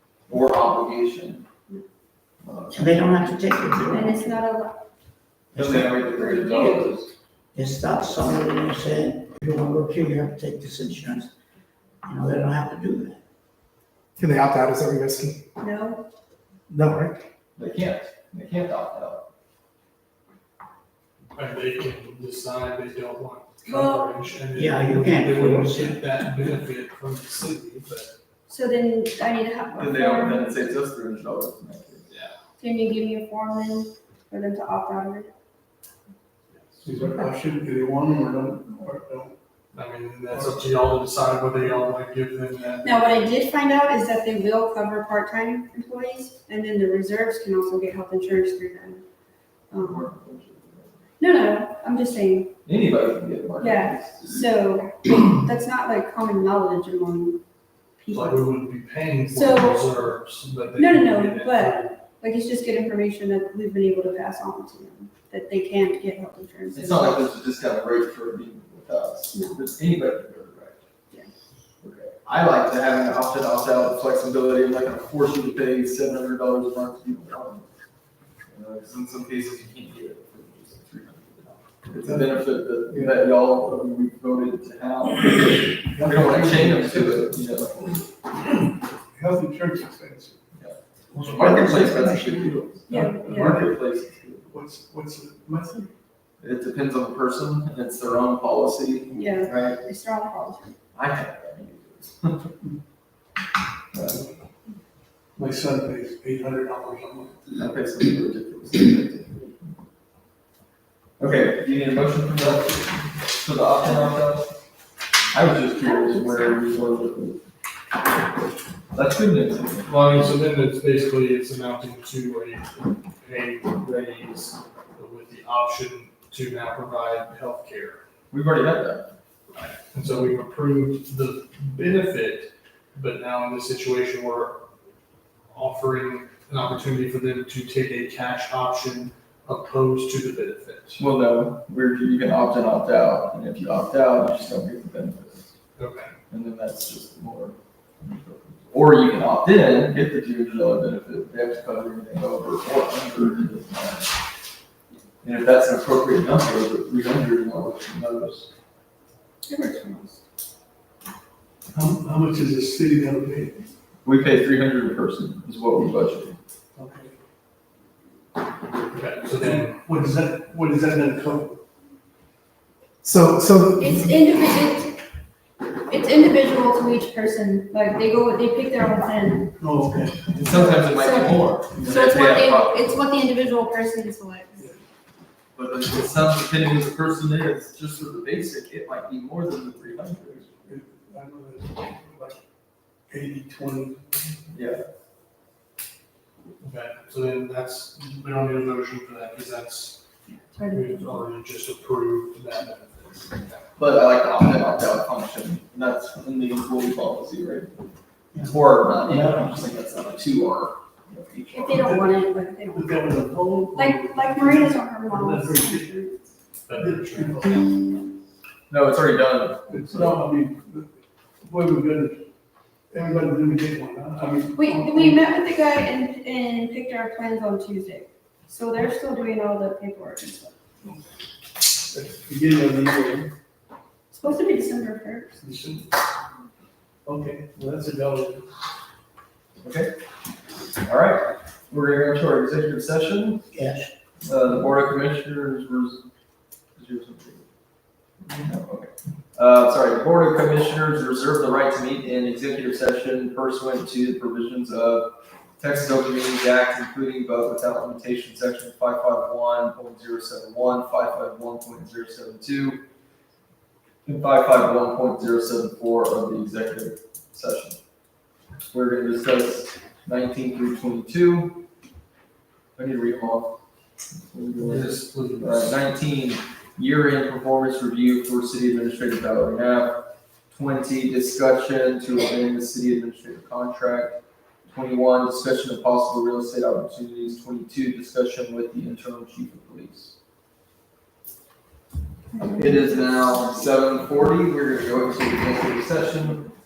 or obligation. Uh, They don't have to take it, do And they? it's not a, Just that right there, it does. It stops somebody and they say, if you wanna work here, you have to take this insurance. You know, they don't have to do that. Can they opt out? Is that what you're asking? no, No, right? They can't, they can't opt out. And they can decide they don't want Well- coverage. and Yeah, you can't They wouldn't force it. get that benefit from the city, but so then I need to have a Then they don't, form, then it saves us three hundred dollars. in that case. can you give me a form then for them to opt out of it? Is there a option, do they want them or don't, or don't? I mean, that's up to y'all to decide whether y'all want to give them that. Now, what I did find out is that they will cover part-time employees, and then the reserves can also get health insurance through them. Um, No, no, I'm just saying, Anybody can get market. Yeah. so that's not like common knowledge among Like, people. we wouldn't be paying for So- the reserves, but they. No, no, can no, get it but- Like, it's just good information that we've been able to pass on to them, that they can get health insurance. It's not like there's a discount rate for being with us, No. There's anybody can go to right. Yeah. Okay. I like to have an opt-in, opt-out flexibility, I'm not gonna force you to pay seven hundred dollars a month if you don't want it. You know, 'cause in some cases you can't do it for just three hundred. It's a benefit that, that y'all, uh, we voted to have, we don't wanna chain them to it, you know. Health insurance expense, Marketplace doesn't should do it. Yeah, yeah. Marketplace is good. what's, what's the monthly? It depends on the person, and it's their own policy, Yeah, right? it's not a policy. I have. that. My son pays eight hundred dollars a month. That makes it ridiculous. Okay, do you need a motion for that, for the opt-in, opt-out? I was just curious where you were with it. That's good news. Well, I mean, so then it's basically, it's amounting to a pay raise with the option to now provide health care. We've already had that. And so we've approved the benefit, but now in this situation, we're offering an opportunity for them to take a cash option opposed to the benefit. Well, no, we're, you can opt-in, opt-out, and if you opt out, you just don't get the benefits. Okay. And then that's just more. Or you can opt in, get the two hundred dollar benefit, they have to cover everything over or under, it doesn't matter. And if that's an appropriate number, but three hundred, you know, it's notice. It works for most. How, how much is the city gonna pay? We pay three hundred a person is what we budgeted. Okay. Okay, so then, Then, what is that, what is that gonna cover? So, so, It's individual, it's individual to each person, like, they go, they pick their own plan. Oh, okay. And sometimes it might be more. So it's what they, it's what the individual person selects. But it's some, depending who the person is, just for the basic, it might be more than the three hundred. I know that's like eighty, twenty. Yeah. okay, so then that's, we don't need a motion for that because that's, Try to- we've already just approved that benefit. But I like the opt-in, opt-out function, and that's in the employee policy, right? Or, uh, yeah, I'm just thinking that's not a two or. you know, each If or. they don't want it, like, they But don't. that was a whole. Like, like Marina's on her mom's. But- No, it's already done. It's, no, I mean, boy, we're gonna, everybody's gonna get one, huh? I mean. We, we met with the guy and, and picked our plans on Tuesday, so they're still doing all the paperwork and stuff. Beginning of the year. It's Supposed to be December first. you should- Okay, well, that's a dollar. All right, we're going to go to our executive session. Yes, Uh, the Board of Commissioners was, is yours something? No, okay. Uh, sorry, the Board of Commissioners reserve the right to meet in executive session pursuant to the provisions of Texas Open Meetings Act, including but without limitation, section 551.071, 551.072, and five five one point zero seven four of the executive session. We're gonna discuss nineteen through twenty-two. I need to read them all. Yes, please. Uh, Nineteen, year-end performance review for city administrative Valerie Knapp. Twenty, discussion to amend the city administrative contract. Twenty-one, discussion of possible real estate opportunities. Twenty-two, discussion with the internal chief of police. It is now seven forty. We're gonna go into